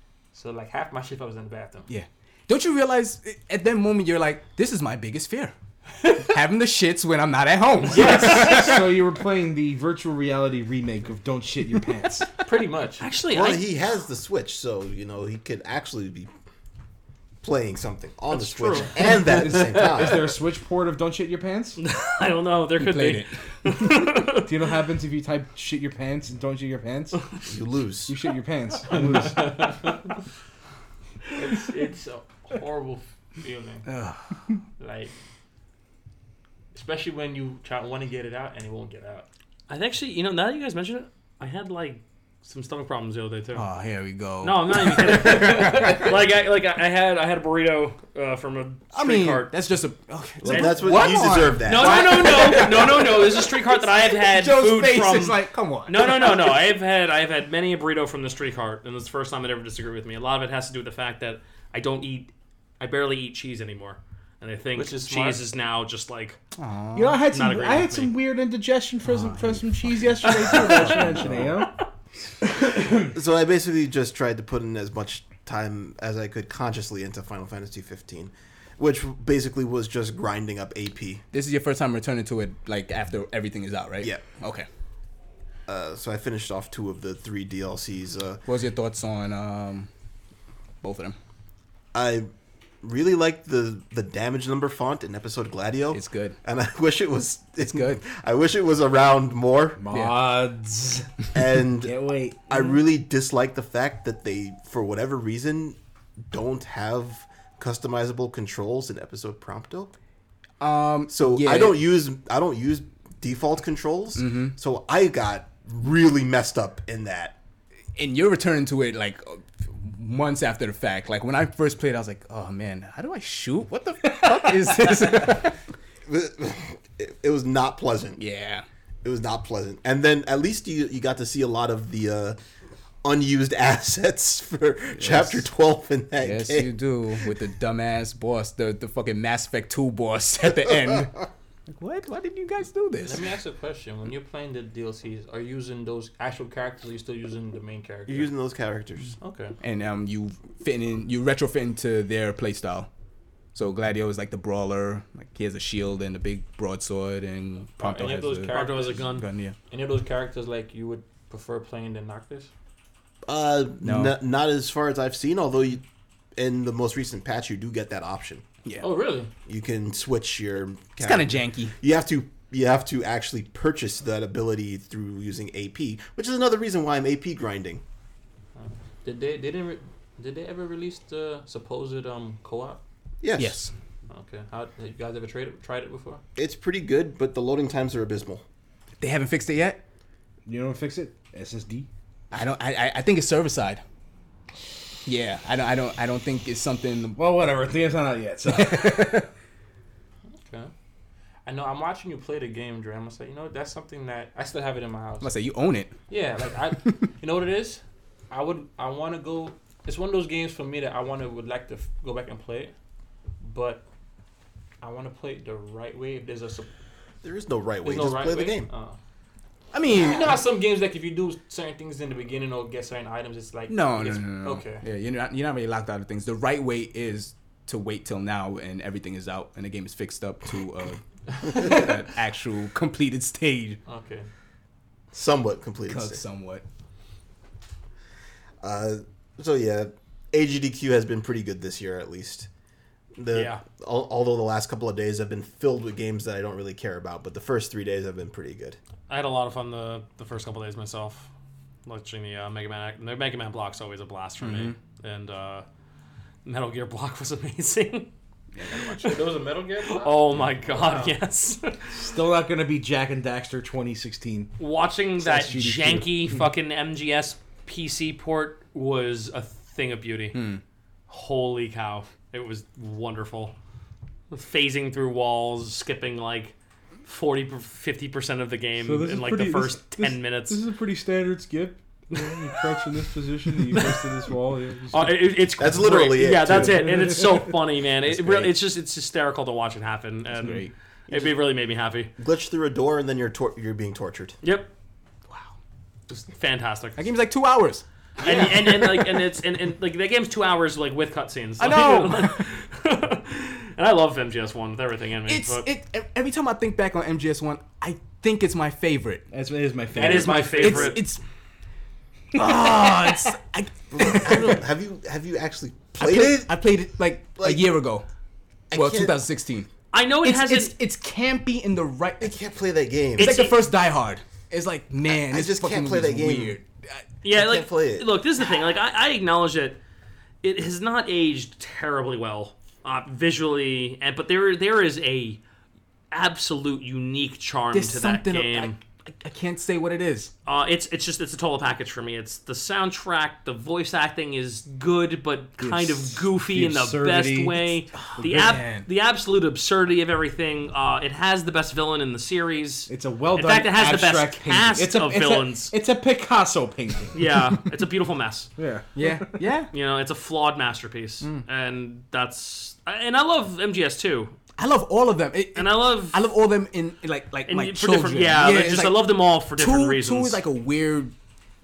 So like half my shift, I was in the bathroom. Yeah. Don't you realize i- at that moment you're like, this is my biggest fear. Having the shits when I'm not at home. so you were playing the virtual reality remake of Don't Shit Your Pants. Pretty much. Actually, Well, I, he has the Switch, so you know he could actually be playing something on That's the Switch true. and that at the same Is time. there a Switch port of Don't Shit Your Pants? Do I don't know. There could be. Played it. you know what happens if you type shit your pants and don't shit your pants? You lose. You shit your pants. You lose. it's it's a horrible feeling. like, especially when you try want to get it out and it won't get out. I actually, you know, now that you guys mention it, I had like some stomach problems the other day too. Oh, here we go. No, I'm not even kidding. like, I, like I had, I had a burrito uh, from a street I mean, cart. that's just a. Okay. So And- that's what What you on? deserve that. No, no, no, no, no, no, no. This is a street cart that I have had Joe's food face from. is like, come on. no, no, no, no. I've had, I've had many a burrito from the street cart, and it's the first time that ever disagreed with me. A lot of it has to do with the fact that I don't eat, I barely eat cheese anymore, and I think Which is cheese smart. is now just like You know, I had Not some. agreeing I with had me. some weird indigestion for some for some cheese yesterday too. that you mentioned, you know? So I basically just tried to put in as much time as I could consciously into Final Fantasy 15, which basically was just grinding up AP. This is your first time returning to it, like after everything is out, right? Yeah. Okay. Uh, so I finished off two of the three DLCs. Uh, What was your thoughts on um, both of them? I really liked the the damage number font in episode Gladio. It's good. and I wish it was. It's good. I wish it was around more. Mods. And Can't wait. I Mm-hmm. really dislike the fact that they, for whatever reason, don't have customizable controls in episode Prompto. Um, So yeah, Mm-hmm. I don't use I don't use default controls. So I got really messed up in that. and you're returning to it like months after the fact. Like when I first played, I was like, oh man, how do I shoot? What the fuck is this? It, it was not pleasant. yeah. It was not pleasant. And then at least you you got to see a lot of the uh, unused assets for chapter twelve in that Yes, game. you do with the dumbass boss, the the fucking Mass Effect Two boss at the end. like, what? Why did you guys do Let this? me ask you a question: When you're playing the DLCs, are you using those actual characters? or Are you still using the main character? You're using those characters. okay. And um, you fit in, you retrofit into their playstyle. So Gladio is like the brawler. Like he has a shield and a big broadsword, and Prompto any of has those a characters- Bardo has a gun. gun. Yeah. Any of those characters like you would prefer playing than Noctis? Uh, No. n- not as far as I've seen. Although you, in the most recent patch, you do get that option. Yeah. Oh, really? You can switch your. it's kind of janky. You have to. You have to actually purchase that ability through using AP, which is another reason why I'm AP grinding. Did they, they didn't? Re- did they ever release the supposed um co-op? Yes. Yes. Okay. How you guys ever tried it, tried it before? It's pretty good, but the loading times are abysmal. They haven't fixed it yet. You know what fix it? SSD. I don't. I I- I think it's server side. yeah, I don't, I don't, I don't think it's something. Well, whatever. The game's not out yet. So Okay. I know. I'm watching you play the game, Dre. I'm just like, you know, that's something that I still have it in my house. I say you own it. Yeah, like I, you know what it is? I would, I want to go. It's one of those games for me that I want to would like to f- go back and play it, but I want to play it the right way. If there's a sup- There is no right way. there's no Just right play way. the game. Uh, I mean, you know how some games like if you do certain things in the beginning or get certain items, it's like no, no, it's- no, no, no. okay. Yeah, you're not, you're not really locked out of things. The right way is to wait till now and everything is out and the game is fixed up to a, an actual completed stage. Okay. Somewhat completed. Cut somewhat. Uh, so yeah, AGDQ has been pretty good this year, at least. The, Yeah. al- although the last couple of days have been filled with games that I don't really care about, but the first three days have been pretty good. I had a lot of fun the, the first couple days myself, watching the uh, Mega Man. act- The Mega Man block's always a blast for me, Mm-hmm. and uh, Metal Gear block was amazing. Actually, there was a Metal Gear. Block? oh my god, yes! still not gonna be Jack and Daxter 2016. watching that SGDQ. janky Mm-hmm. fucking MGS PC port was a thing of beauty. Hmm. Holy cow. It was wonderful. Phasing through walls, skipping like 40 50% of the game So this is in like pretty- the first this- 10 minutes. This is a pretty standard skip. You, know, you crouch in this position, you face to this wall. You just- Oh, it- it's That's great. literally it, Yeah, that's too. it. And it's so funny, man. It, really, great. it's just it's hysterical to watch it happen and great. It, it really made me happy. Glitch through a door and then you're tor- you're being tortured. Yep. Wow. Just fantastic. That game's like two hours. and, and, and like and it's and, and like that game's two hours like with cutscenes. I know. and I love MGS one with everything in me. It's but it. e, Every time I think back on MGS One, I think it's my favorite. That's it is my favorite. that is my favorite. It's it's. Ah, it's. I, I don't, have you have you actually played it? I played it like, a Like, year ago. Well, can't- 2016. I know it It's, has it's it. it's campy in the right. I can't play that game. It's like It's- the first Die Hard. It's like man, I this just fucking can't play movie's that game. Weird. Yeah, I like can't play it. look, this is the thing. Like I, I acknowledge that it has not aged terribly well uh, visually, and but there there is a absolute unique charm There's to that something game. I, I- I can't say what it is. Uh, it's it's just it's a total package for me. It's the soundtrack, the voice acting is good but kind abs- of goofy the in the best absurdity. oh, way. The man. ab- the absolute absurdity of everything. Uh, it has the best villain in the series. It's a well In done. fact, it has the best abstract painting. cast it's a, of it's a- villains. it's a Picasso painting. yeah, it's a beautiful mess. yeah. Yeah, yeah. You know, it's a flawed masterpiece, Hmm. and that's and I love MGS too, I love all of them. It, it- and I love I love all them in like like and my for children. different yeah, like, it's just like I love them all for different two, reasons. Two is like a weird